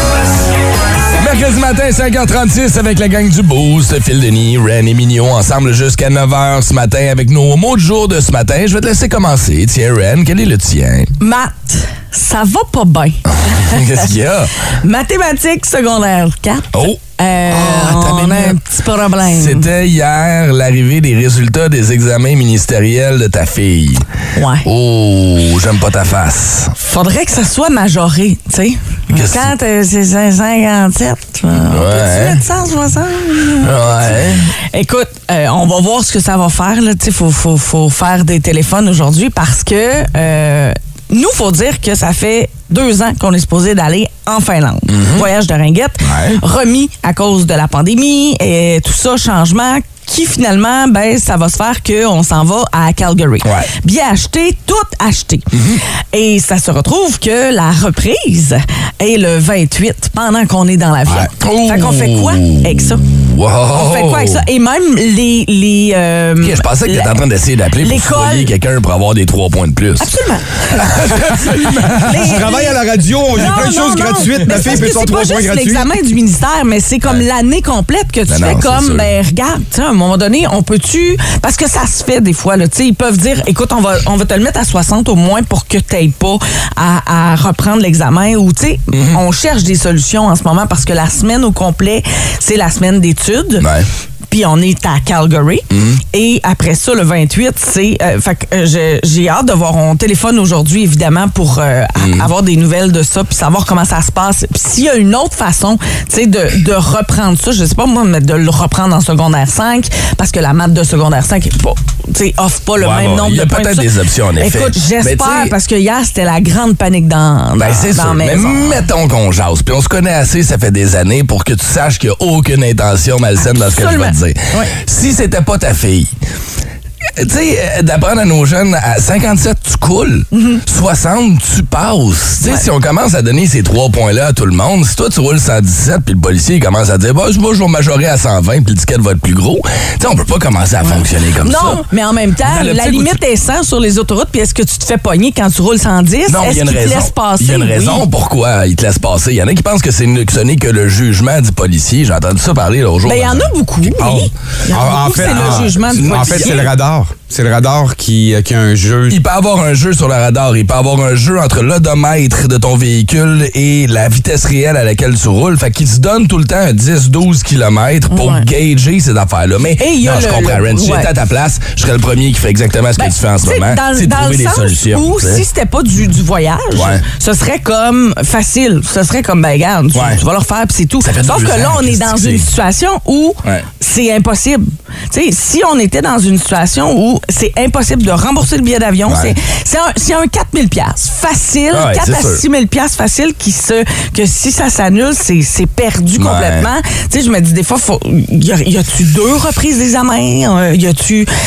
Mercredi matin, 5h36, avec la gang du Boost, Phil Denis, Ren et Mignon, ensemble jusqu'à 9h ce matin avec nos mots de jour de ce matin. Je vais te laisser commencer. Tiens, Ren, quel est le tien? Matt, ça va pas bien. Qu'est-ce qu'il y a? Mathématiques secondaire 4. Oh! Euh, attends on a un petit problème. C'était hier l'arrivée des résultats des examens ministériels de ta fille. Ouais. Oh, j'aime pas ta face. Faudrait que ça soit majoré, tu sais. Quand euh, c'est 57, là, on Ouais. peut-tu mettre 160? Ouais. Écoute, euh, on va voir ce que ça va faire. Il faut, faut, faut faire des téléphones aujourd'hui parce que euh, nous, faut dire que ça fait deux ans qu'on est supposé d'aller en Finlande. Voyage de ringuette, Ouais. remis à cause de la pandémie et tout ça, changement qui finalement, ben, ça va se faire qu'on s'en va à Calgary. Ouais. Bien acheté, tout acheté. Et ça se retrouve que la reprise est le 28 pendant qu'on est dans l'avion. Ouais. Fait qu'on fait quoi avec ça? Wow. On fait quoi avec ça? Et même les. les euh, je pensais que tu étais en train d'essayer d'appeler pour quelqu'un pour avoir des trois points de plus. Absolument. Je travaille à la radio, j'ai plein de choses non. gratuites. Ma c'est fille peut son c'est trois points gratuits. l'examen du ministère, mais c'est comme l'année complète que tu fais non, c'est comme, ben regarde, tu sais, moment donné, on peut-tu... Parce que ça se fait des fois, là, tu sais, ils peuvent dire, écoute, on va, on va te le mettre à 60 au moins pour que tu pas à, à reprendre l'examen ou, tu sais, Mhm. on cherche des solutions en ce moment parce que la semaine au complet, c'est la semaine d'études. Ouais. Puis on est à Calgary. Mhm. Et après ça, le 28, c'est. euh, fait que, euh, j'ai hâte de voir. On téléphone aujourd'hui, évidemment, pour euh, Mhm. avoir des nouvelles de ça, puis savoir comment ça se passe. Puis s'il y a une autre façon, tu sais, de, de reprendre ça, je sais pas moi, mais de le reprendre en secondaire 5, parce que la maths de secondaire 5 est pas, tu sais, offre pas le Ouais, même bon, nombre il y a de points. peut-être des options, en effet. Écoute, j'espère, parce que hier, c'était la grande panique dans, Ben, dans, c'est dans sûr. la Mais mettons qu'on jase. Puis on se connaît assez, ça fait des années, pour que tu saches qu'il n'y a aucune intention malsaine dans ce que je vais te. Dire. Oui. Si c'était pas ta fille, tu sais, euh, d'apprendre à nos jeunes, à 57, tu coules. 60, tu passes. Tu sais, si on commence à donner ces trois points-là à tout le monde, si toi, tu roules 117, puis le policier il commence à dire, bah, moi, je vais majorer à 120, puis le ticket va être plus gros, tu sais, on peut pas commencer à fonctionner comme ça. Non, mais en même temps, la limite est 100 sur les autoroutes, puis est-ce que tu te fais pogner quand tu roules 110? Non, il y a une raison. Il y a une Oui. raison pourquoi ils te laissent passer. Il y en a qui pensent que, ce n'est que le jugement du policier. J'ai entendu ça parler l'autre jour. Ben, il y en a beaucoup, oui. Il en fait, c'est le jugement du En fait, policier. c'est le radar. C'est le radar qui, euh, qui a un jeu. Il peut avoir un jeu sur le radar. Il peut avoir un jeu entre l'odomètre de ton véhicule et la vitesse réelle à laquelle tu roules. Fait qu'il se donne tout le temps un 10-12 km pour Ouais. gager ces affaires-là. Mais non, je le- comprends, Ren. Si ouais. j'étais à ta place, je serais le premier qui fait exactement ce que Ben, tu fais en ce moment. C'est trouver le des solutions. sais. si c'était pas du, du voyage, Ouais. ce serait comme facile. Ce serait comme, ben regarde, tu, Ouais. tu vas le refaire puis c'est tout. Sauf que là, on est dans une situation où Ouais. c'est impossible. Si on était dans une situation où où c'est impossible de rembourser le billet d'avion. Ouais. C'est un, c'est un 4000 pièces facile, Ouais, 4 c'est à sûr. 6000 pièces facile qui se que si ça s'annule, c'est perdu Ouais. complètement. Tu sais, je me dis des fois faut y, a, y a-tu deux reprises d'examen Euh, Y a-tu